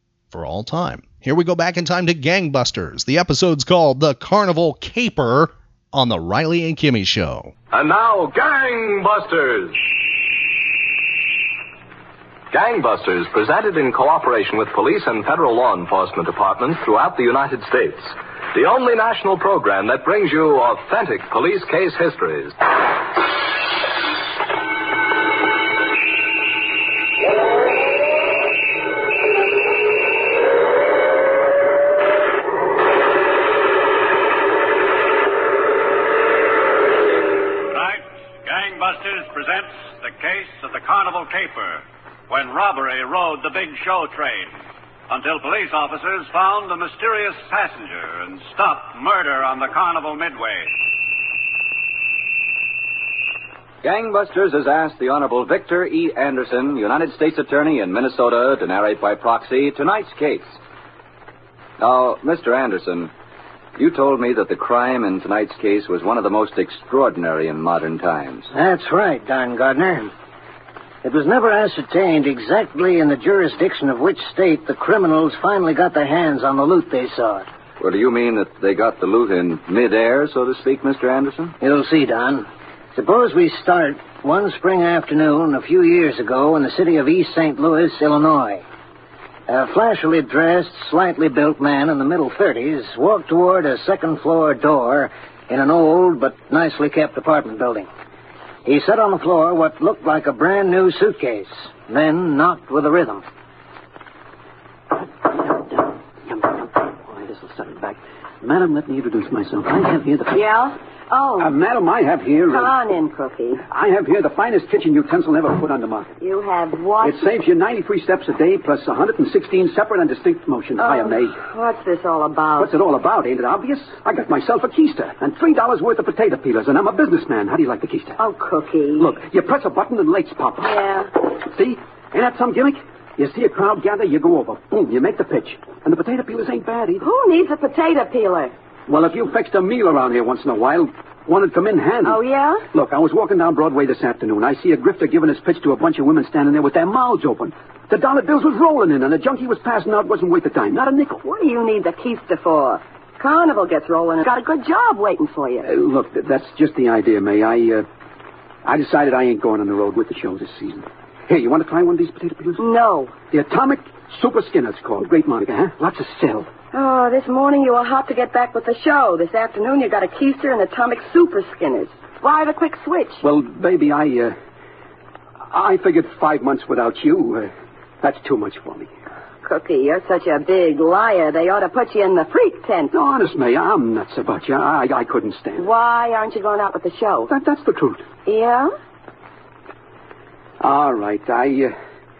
for all time. Here we go back in time to Gangbusters. The episode's called The Carnival Caper on The Riley and Kimmy Show. And now, Gangbusters! Gangbusters, presented in cooperation with police and federal law enforcement departments throughout the United States. The only national program that brings you authentic police case histories. Tonight, Gangbusters presents the case of the Carnival Caper, when robbery rode the big show train until police officers found the mysterious passenger and stopped murder on the Carnival Midway. Gangbusters has asked the Honorable Victor E. Anderson, United States Attorney in Minnesota, to narrate by proxy tonight's case. Now, Mr. Anderson, you told me that the crime in tonight's case was one of the most extraordinary in modern times. That's right, Don Gardner. It was never ascertained exactly in the jurisdiction of which state the criminals finally got their hands on the loot they sought. Well, do you mean that they got the loot in midair, so to speak, Mr. Anderson? You'll see, Don. Suppose we start one spring afternoon a few years ago in the city of East St. Louis, Illinois. A flashily dressed, slightly built man in the middle 30s walked toward a second floor door in an old but nicely kept apartment building. He set on the floor what looked like a brand new suitcase, then knocked with a rhythm. Why, this will set it back. Madam, let me introduce myself. I have here the. Yeah? Oh. Uh, madam, I have here. Come uh, on in, Cookie. I have here the finest kitchen utensil ever put on the market. You have what? It saves you 93 steps a day plus 116 separate and distinct motions I am made. Oh, What's this all about? What's it all about? Ain't it obvious? I got myself a keister and three dollars worth of potato peelers, and I'm a businessman. How do you like the keister? Oh, Cookie. Look, you press a button and lights pop up. Yeah. See? Ain't that some gimmick? You see a crowd gather, you go over. Boom, you make the pitch. And the potato peelers ain't bad either. Who needs a potato peeler? Well, if you fixed a meal around here once in a while, one would come in handy. Oh, yeah? Look, I was walking down Broadway this afternoon. I see a grifter giving his pitch to a bunch of women standing there with their mouths open. The dollar bills was rolling in, and the junkie was passing out wasn't worth a dime, not a nickel. What do you need the keister for? Carnival gets rolling and got a good job waiting for you. Uh, look, th- that's just the idea, May. I, uh, I decided I ain't going on the road with the show this season. Here, you want to try one of these potato peelers? No. The Atomic Super Skin, it's called. Great Monica, huh? Lots of sell. Oh, this morning you were hot to get back with the show. This afternoon you got a keister and atomic super skinners. Why the quick switch? Well, baby, I, uh, I figured five months without you, uh, that's too much for me. Cookie, you're such a big liar. They ought to put you in the freak tent. No, honest, May, I'm nuts about you. I, I couldn't stand it. Why aren't you going out with the show? That, that's the truth. Yeah? All right, I, uh,